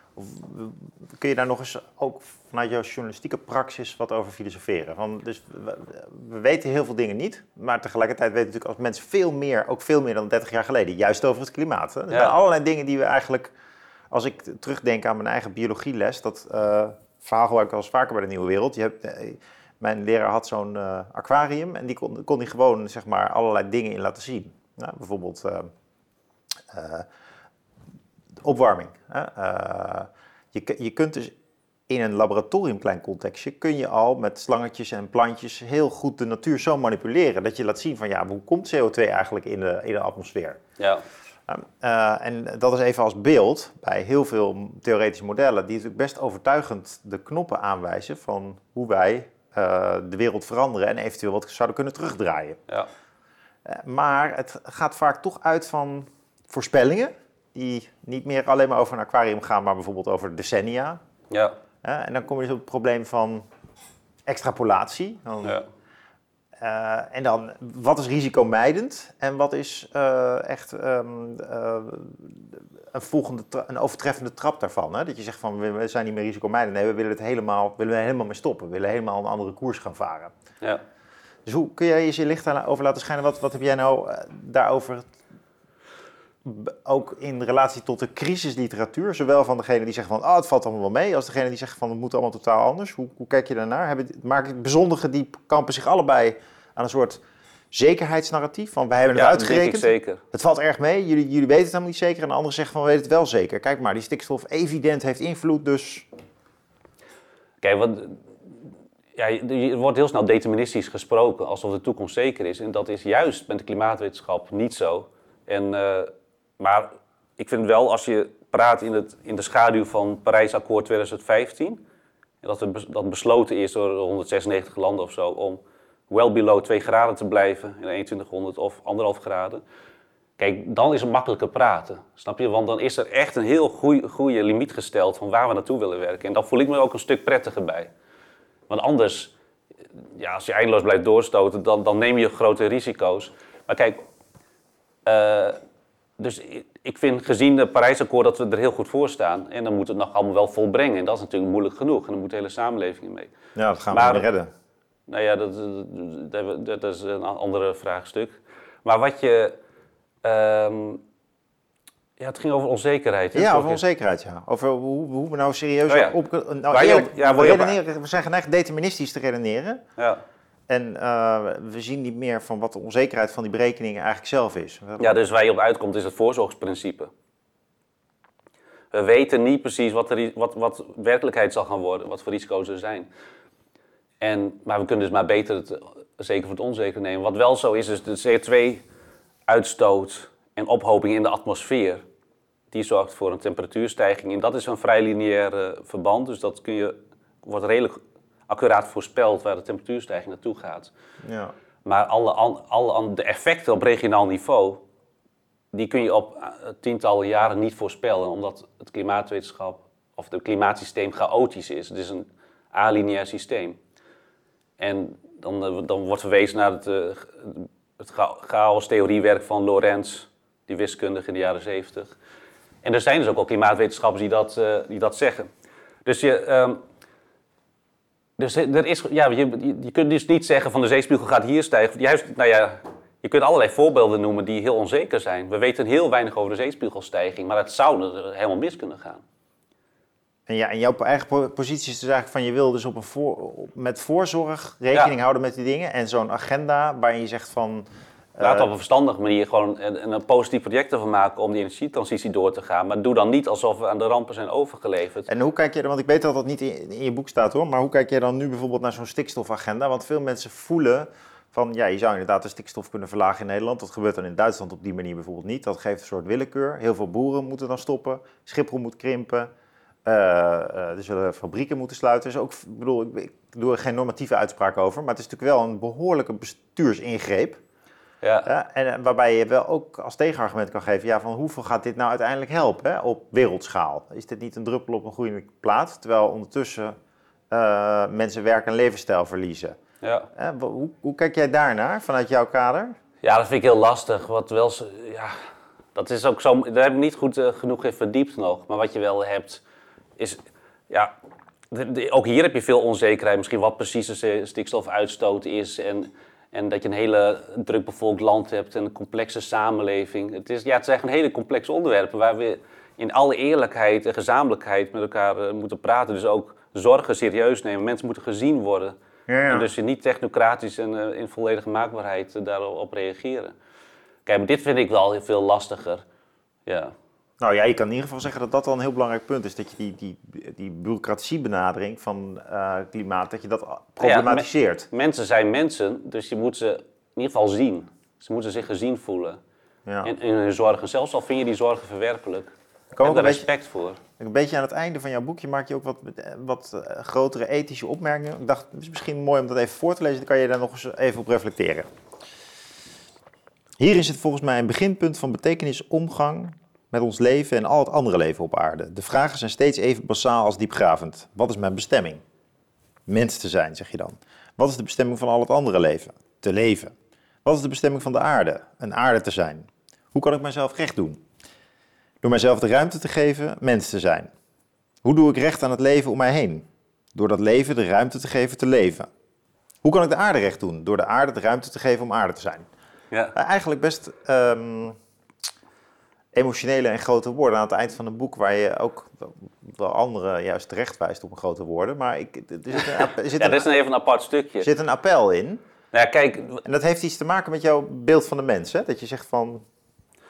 Kun je daar nog eens ook vanuit jouw journalistieke praxis wat over filosoferen? Van, dus we, we weten heel veel dingen niet, maar tegelijkertijd weten we natuurlijk als mensen veel meer, ook veel meer dan 30 jaar geleden, juist over het klimaat. Hè? Er zijn allerlei dingen die we eigenlijk, als ik terugdenk aan mijn eigen biologieles, dat eh, verhaal gebruik ik wel eens vaker bij de Nieuwe Wereld. Je hebt, eh, mijn leraar had zo'n eh, aquarium en die kon, kon die gewoon zeg maar, allerlei dingen in laten zien. Nou, bijvoorbeeld opwarming. Hè? Eh, je, je kunt dus in een laboratorium klein contextje kun je al met slangetjes en plantjes heel goed de natuur zo manipuleren dat je laat zien van ja, hoe komt CO2 eigenlijk in de, in de atmosfeer? Ja, Uh, en dat is even als beeld bij heel veel theoretische modellen, die natuurlijk best overtuigend de knoppen aanwijzen van hoe wij uh, de wereld veranderen en eventueel wat zouden kunnen terugdraaien. ja. Uh, maar het gaat vaak toch uit van voorspellingen, die niet meer alleen maar over een aquarium gaan, maar bijvoorbeeld over decennia. ja, en dan kom je dus op het probleem van extrapolatie. Dan, ja. eh, en dan, wat is risicomijdend en wat is eh, echt ehm, eh, een, volgende een overtreffende trap daarvan? Hè? Dat je zegt van, we, zijn niet meer risicomijdend. Nee, we willen het helemaal, willen we helemaal mee stoppen. We willen helemaal een andere koers gaan varen. Ja. Dus hoe kun jij eens je licht over laten schijnen? Wat, wat heb jij nou daarover, ook in relatie tot de crisisliteratuur? Zowel van degene die zeggen van, oh, het valt allemaal wel mee, als degene die zegt van, het moet allemaal totaal anders. Hoe, hoe kijk je daarnaar? Hebben, maken bezondigen die kampen zich allebei aan een soort zekerheidsnarratief? Van, wij hebben het Ja, uitgerekend, zeker. het valt erg mee, jullie, jullie weten het helemaal niet zeker. En de anderen zeggen van, we weten het wel zeker. Kijk maar, die stikstof evident heeft invloed, dus... Kijk, want ja, er wordt heel snel deterministisch gesproken, alsof de toekomst zeker is. En dat is juist met de klimaatwetenschap niet zo. En, eh, maar ik vind wel, als je praat in, het, in de schaduw van Parijsakkoord 2015, en dat, het dat besloten is door 196 landen of zo om well below 2 graden te blijven in 2100 of anderhalf graden. Kijk, dan is het makkelijker praten, snap je? Want dan is er echt een heel goede limiet gesteld van waar we naartoe willen werken. En dan voel ik me ook een stuk prettiger bij. Want anders, ja, als je eindeloos blijft doorstoten, dan, dan neem je grote risico's. Maar kijk, eh, dus ik- vind gezien het Parijsakkoord dat we er heel goed voor staan. En dan moet het nog allemaal wel volbrengen. En dat is natuurlijk moeilijk genoeg. En dan moet de hele samenleving mee. Ja, dat gaan we niet redden. Nou ja, dat, dat, dat is een andere vraagstuk. Maar wat je. ehm, ja, het ging over onzekerheid. hè, Ja, over onzekerheid, ja. Over hoe, hoe we nou serieus Oh ja. op... Nou, je op- ja, je op- we zijn geneigd deterministisch te redeneren. Ja. En eh, we zien niet meer van wat de onzekerheid van die berekeningen eigenlijk zelf is. ja, dus waar je op uitkomt is het voorzorgsprincipe. We weten niet precies wat, de, wat, wat werkelijkheid zal gaan worden, wat voor risico's er zijn. En, maar we kunnen dus maar beter het zeker voor het onzeker nemen. Wat wel zo is, is de CO2-uitstoot en ophoping in de atmosfeer. Die zorgt voor een temperatuurstijging. En dat is een vrij lineair eh, verband. Dus dat kun je, wordt redelijk accuraat voorspeld waar de temperatuurstijging naartoe gaat. Ja. Maar alle, alle de effecten op regionaal niveau, die kun je op eh, tientallen jaren niet voorspellen, omdat het klimaatwetenschap of het klimaatsysteem chaotisch is. Het is een alineair systeem. En dan, eh, dan wordt verwezen naar het, eh, het cha- chaos-theoriewerk van Lorentz, die wiskundige in de jaren 70. En er zijn dus ook al klimaatwetenschappers die dat, die dat zeggen. Dus je, ehm, dus er is, ja, je, je, kunt dus niet zeggen van de zeespiegel gaat hier stijgen. Juist, nou ja, je kunt allerlei voorbeelden noemen die heel onzeker zijn. We weten heel weinig over de zeespiegelstijging, maar het zou er helemaal mis kunnen gaan. En, ja, en jouw eigen po- positie is dus eigenlijk van je wil dus op een voor, met voorzorg rekening Ja. houden met die dingen. En zo'n agenda waarin je zegt van... eh, Laat op een verstandige manier gewoon een, een positief project ervan maken om die energietransitie door te gaan. Maar doe dan niet alsof we aan de rampen zijn overgeleverd. En hoe kijk je want ik weet dat dat niet in, in je boek staat hoor, maar hoe kijk jij dan nu bijvoorbeeld naar zo'n stikstofagenda? Want veel mensen voelen van, ja, je zou inderdaad de stikstof kunnen verlagen in Nederland. Dat gebeurt dan in Duitsland op die manier bijvoorbeeld niet. Dat geeft een soort willekeur. Heel veel boeren moeten dan stoppen, Schiphol moet krimpen, eh, eh, er zullen fabrieken moeten sluiten. Dus ook, ik bedoel, ik, ik doe er geen normatieve uitspraak over, maar het is natuurlijk wel een behoorlijke bestuursingreep. Ja. Ja, en eh, waarbij je wel ook als tegenargument kan geven, ja, van hoeveel gaat dit nou uiteindelijk helpen hè, op wereldschaal? Is dit niet een druppel op een groeiende plaat, terwijl ondertussen eh, mensen werk en levensstijl verliezen? Ja. Hoe, hoe kijk jij daarnaar vanuit jouw kader? Ja, dat vind ik heel lastig. Wat wel, ja, dat is ook zo. Daar heb ik niet goed eh, genoeg in verdiept nog. Maar wat je wel hebt, is. Ja, de- de- ook hier heb je veel onzekerheid. Misschien wat precies de stikstofuitstoot is. En, en dat je een hele drukbevolkt land hebt en een complexe samenleving. Het, is, ja, het zijn gewoon hele complexe onderwerpen waar we in alle eerlijkheid en gezamenlijkheid met elkaar eh, moeten praten. Dus ook zorgen serieus nemen. Mensen moeten gezien worden. Ja, En dus je niet technocratisch en eh, in volledige maakbaarheid eh, daarop reageren. Kijk, maar dit vind ik wel heel veel lastiger. Ja. Nou ja, je kan in ieder geval zeggen dat dat al een heel belangrijk punt is. Dat je die, die, die bureaucratiebenadering van eh, klimaat, dat je dat problematiseert. Mensen zijn mensen, dus je moet ze in ieder geval zien. Ze moeten zich gezien voelen. Ja. In, in hun zorgen. Zelfs al vind je die zorgen verwerpelijk. Ik Heb ook daar respect voor. een beetje aan het einde van jouw boekje maak je ook wat, wat eh, grotere ethische opmerkingen. Ik dacht, het is misschien mooi om dat even voor te lezen. Dan kan je daar nog eens even op reflecteren. Hierin zit volgens mij een beginpunt van betekenis omgang met ons leven en al het andere leven op aarde. De vragen zijn steeds even basaal als diepgravend. Wat is mijn bestemming? Mens te zijn, zeg je dan. Wat is de bestemming van al het andere leven? te leven. Wat is de bestemming van de aarde? Een aarde te zijn. Hoe kan ik mijzelf recht doen? Door mijzelf de ruimte te geven mens te zijn. Hoe doe ik recht aan het leven om mij heen? Door dat leven de ruimte te geven te leven. Hoe kan ik de aarde recht doen? Door de aarde de ruimte te geven om aarde te zijn. Ja. Uh, eigenlijk best um, emotionele en grote woorden aan het eind van een boek, waar je ook wel anderen juist terecht wijst op een grote woorden. Maar ik, er zit een, er zit ja, dat is een even een apart stukje. Er zit een appel in. Nou ja, kijk, en dat heeft iets te maken met jouw beeld van de mens, hè? Dat je zegt van...